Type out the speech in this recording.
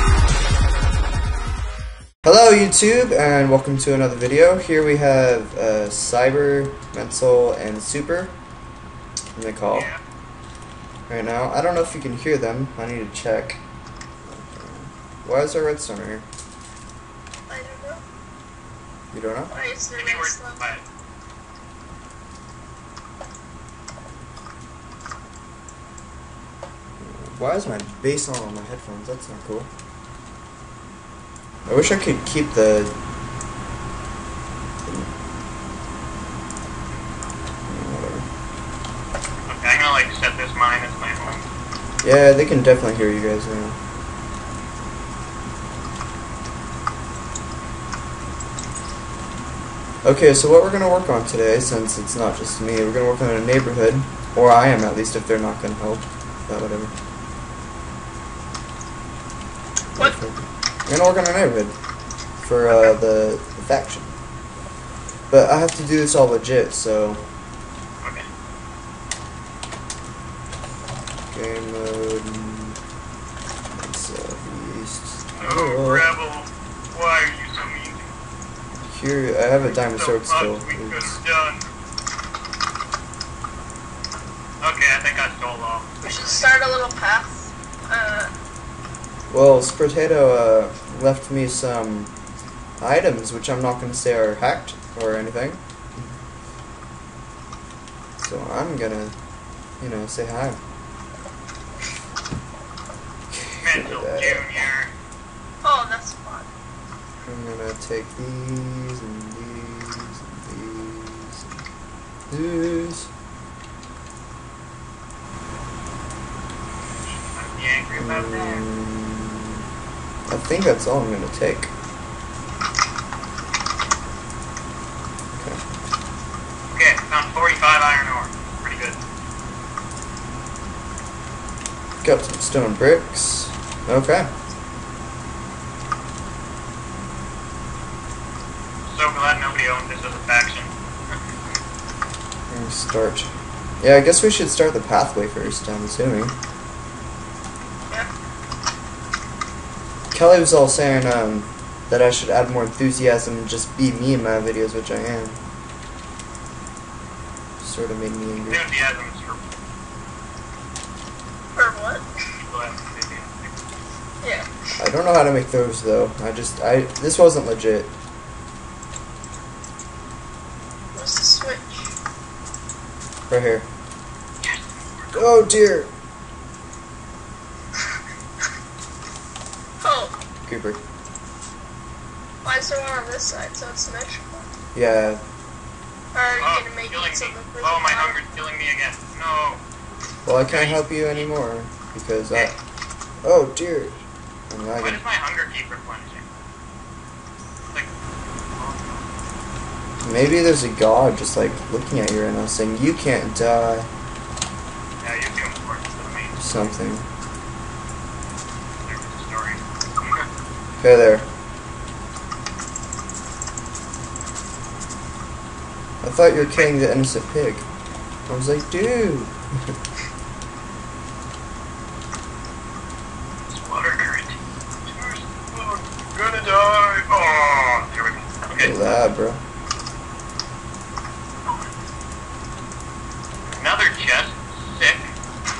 Hello YouTube and welcome to another video. Here we have uh, Cyber, Mental, and Super in the call Yeah. right now. I don't know if you can hear them. I need to check. Why is there redstone right here? I don't know. You don't know? Why is there Maybe red we're slow? but Why is my bass on on my headphones? That's not cool. I wish I could keep the. Whatever. okay, I'm gonna like set this mine as my home. Yeah, they can definitely hear you guys now. Okay, so what we're gonna work on today, since it's not just me, we're gonna work on a neighborhood, or I am at least if they're not gonna help. But whatever. What? We're gonna work on a neighborhood for uh, the, the faction. But I have to do this all legit, so Okay. game mode. Southeast. Oh, rebel, why are you so mean? Here, I have a diamond so sword much still. we could have done. Okay, I think I stole off. We should start a little path. Well, Spritato uh, left me some items, which I'm not going to say are hacked or anything. So I'm gonna, you know, say hi. Mental Uh, Junior. oh, that's fun. I'm gonna take these and these and these and these. I'd be angry about that. I think that's all I'm gonna take. Okay. Okay, found 45 iron ore. Pretty good. Got some stone bricks. Okay. So glad nobody owned this as a faction. Start. Yeah, I guess we should start the pathway first, I'm assuming. Kelly was all saying um, that I should add more enthusiasm and just be me in my videos, which I am. Sort of made me angry. Enthusiasm is for For what? people that have enthusiasm. Yeah. I don't know how to make those though. I just I this wasn't legit. What's the switch? Right here. Oh dear. Oh, Creeper. why is there one on this side? So it's symmetrical. Yeah. Are you Oh, gonna make killing it so me. the Oh, my one- hunger's killing me again. No. Well, I can't help you anymore because I. Oh dear. I'm Why does my hunger keep replenishing? Like, Maybe there's a god just like looking at you right now saying you can't die. yeah, you're too important to me. Something. story. Okay, there. I thought you were killing the innocent pig. I was like, dude. Water current. Oh, gonna die. Oh, there we go. Okay. Look at that, bro. Another chest. Sick.